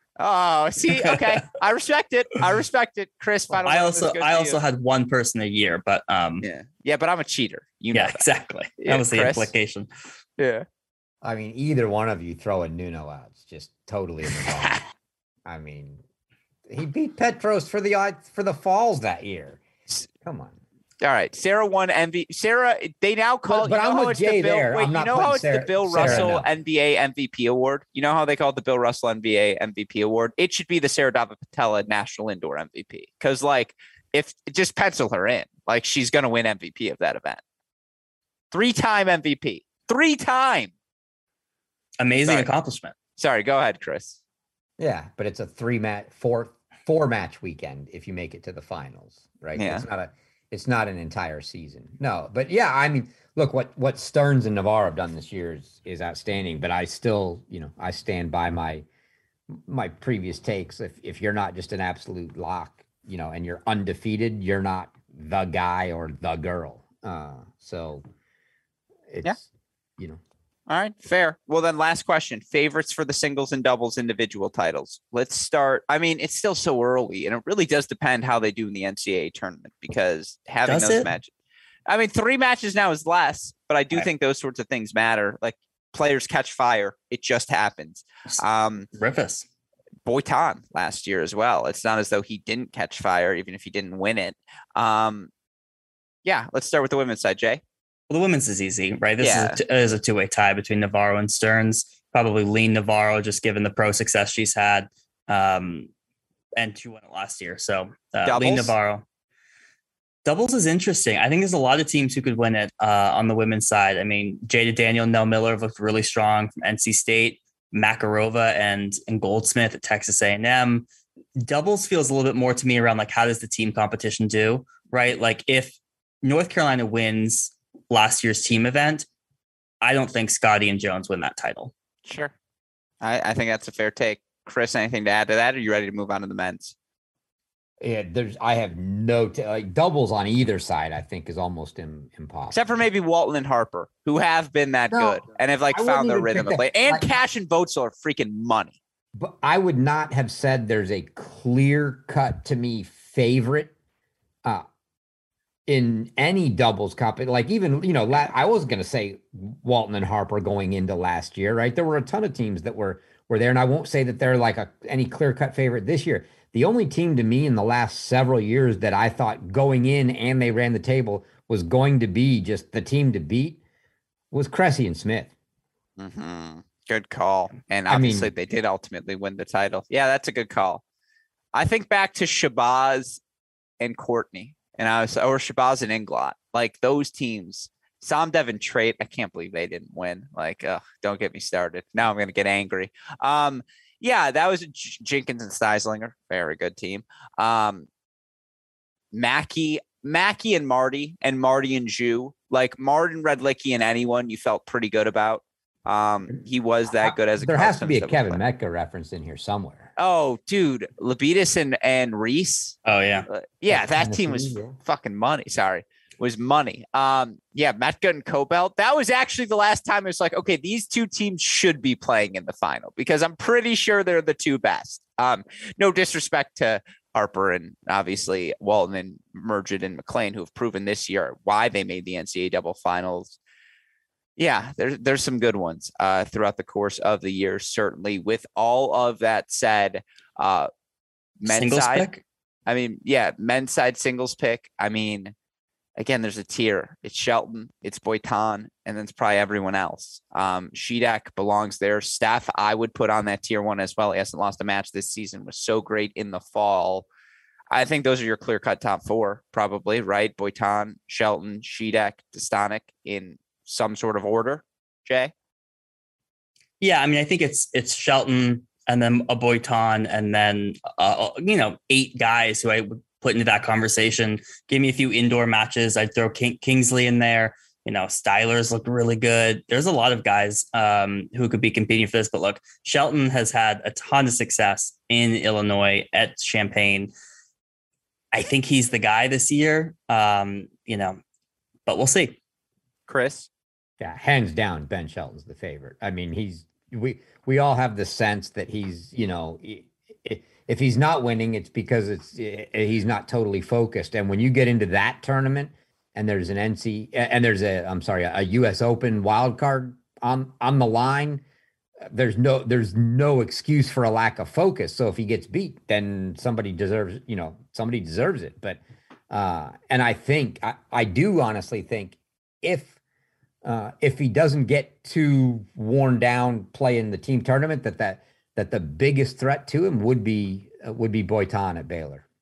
Oh, see, okay, I respect it. I respect it, Chris. Final i also i also you. had one person a year but um yeah, yeah, yeah, but I'm a cheater. You know, that. exactly Yeah, that was the Chris? implication yeah. I mean, either one of you throwing Nuno out, it's just totally in the. I mean, he beat Petros for the for the falls that year. Come on. All right, Sarah won MV. Sarah, they now call. but you know I'm how with Jay the Bill, there. Wait, I'm you know how putting it's the Sarah- Bill Sarah Russell no. NBA MVP award. You know how they call it the Bill Russell NBA MVP award. It should be the Sarah Dava Patella National Indoor MVP because, like, if just pencil her in, like she's gonna win MVP of that event. Three-time MVP. Three-time. amazing Sorry. accomplishment Sorry, go ahead, Chris. Yeah, but it's a three match, four four match weekend if you make it to the finals, right? Yeah. It's not a it's not an entire season. No, but yeah, I mean, look what what Stearns and Navarro have done this year is is outstanding. But I still, you know, I stand by my my previous takes. If if you're not just an absolute lock, you know, and you're undefeated, you're not the guy or the girl. Uh, so it's you know, All right, fair. Well, then, last question: favorites for the singles and doubles individual titles. Let's start. I mean, it's still so early, and it really does depend how they do in the NCAA tournament because having Does those it? matches. I mean, three matches now is less, but I do Right. think those sorts of things matter. Like players catch fire; it just happens. Um, Rivas. Boitan last year as well. It's not as though he didn't catch fire, even if he didn't win it. Um, yeah, let's start with the women's side, Jay. Well, the women's is easy, right? This Yeah. is, a, is a two way tie between Navarro and Stearns. Probably lean Navarro, just given the pro success she's had, um, and she won it last year. So uh, lean Navarro. Doubles is interesting. I think there's a lot of teams who could win it uh, on the women's side. I mean, Jaeda Daniel, Nell Miller have looked really strong from NC State, Makarova, and and Goldsmith at Texas A&M. Doubles feels a little bit more to me around like how does the team competition do, right? Like if North Carolina wins last year's team event, I don't think Scotty and Jones win that title. Sure. I, I think that's a fair take. Chris, anything to add to that? Or are you ready to move on to the men's? yeah, there's I have no t- like doubles on either side. I think is almost Im- impossible. Except for maybe Walton and Harper, who have been that No, good and have like I found their rhythm of play. And Like- Cash and Votes are freaking money. but I would not have said there's a clear cut to me favorite in any doubles comp. Like even you know, la- I was going to say Walton and Harper going into last year, right? There were a ton of teams that were were there, and I won't say that they're like a any clear cut favorite this year. The only team to me in the last several years that I thought going in and they ran the table was going to be just the team to beat was Cressy and Smith. hmm Good call. And I obviously, mean- they did ultimately win the title. Yeah, that's a good call. I think back to Shabazz and Courtney, and I was or Shabazz and Inglot. Like those teams, Sam Devon Trait. I can't believe they didn't win. Like, ugh, don't get me started. Now I'm gonna get angry. Um, yeah, that was J- Jenkins and Styslinger. Very good team. Um, Mackey, Mackey and Marty, and Marty and Jew. Like Martin Redlicki and anyone you felt pretty good about. Um, he was that good as a there has to be a Kevin player. Mecca reference in here somewhere. Oh, dude, Labidas and and Reese. Oh yeah. Uh, yeah, that team was fucking money. Sorry, was money. Um, yeah, Matt Good and Cobell. That was actually the last time it was like, okay, these two teams should be playing in the final because I'm pretty sure they're the two best. Um, no disrespect to Harper and obviously Walton and Merged and McLean, who have proven this year why they made the NCAA double finals. Yeah, there's there's some good ones uh, throughout the course of the year. Certainly, with all of that said, uh, men's Singles side. pick? I mean, yeah, men's side singles pick. I mean, again, there's a tier. It's Shelton, it's Boitan, and then it's probably everyone else. Um, Shedak belongs there. Staff, I would put on that tier one as well. He hasn't lost a match this season. Was so great in the fall. I think those are your clear cut top four, probably, right? Boitan, Shelton, Shedak, Dostanic in some sort of order. Jay? Yeah, I mean, I think it's it's Shelton and then a Boitan and then uh, uh, you know eight guys who I would put into that conversation. Give me a few indoor matches. I'd throw King- Kingsley in there. You know, Stylers looked really good. There's a lot of guys um, who could be competing for this. But look, Shelton has had a ton of success in Illinois at Champaign. I think he's the guy this year. Um, you know, but we'll see. Chris? Yeah, hands down, Ben Shelton's the favorite. I mean, he's we we all have the sense that he's you know if he's not winning, it's because it's he's not totally focused. And when you get into that tournament, and there's an NC and there's a I'm sorry a U.S. Open wild card on on the line, there's no there's no excuse for a lack of focus. So if he gets beat, then somebody deserves you know somebody deserves it. But uh, and I think I, I do honestly think if uh, if he doesn't get too worn down playing the team tournament, that that that the biggest threat to him would be uh, would be Boitan at Baylor.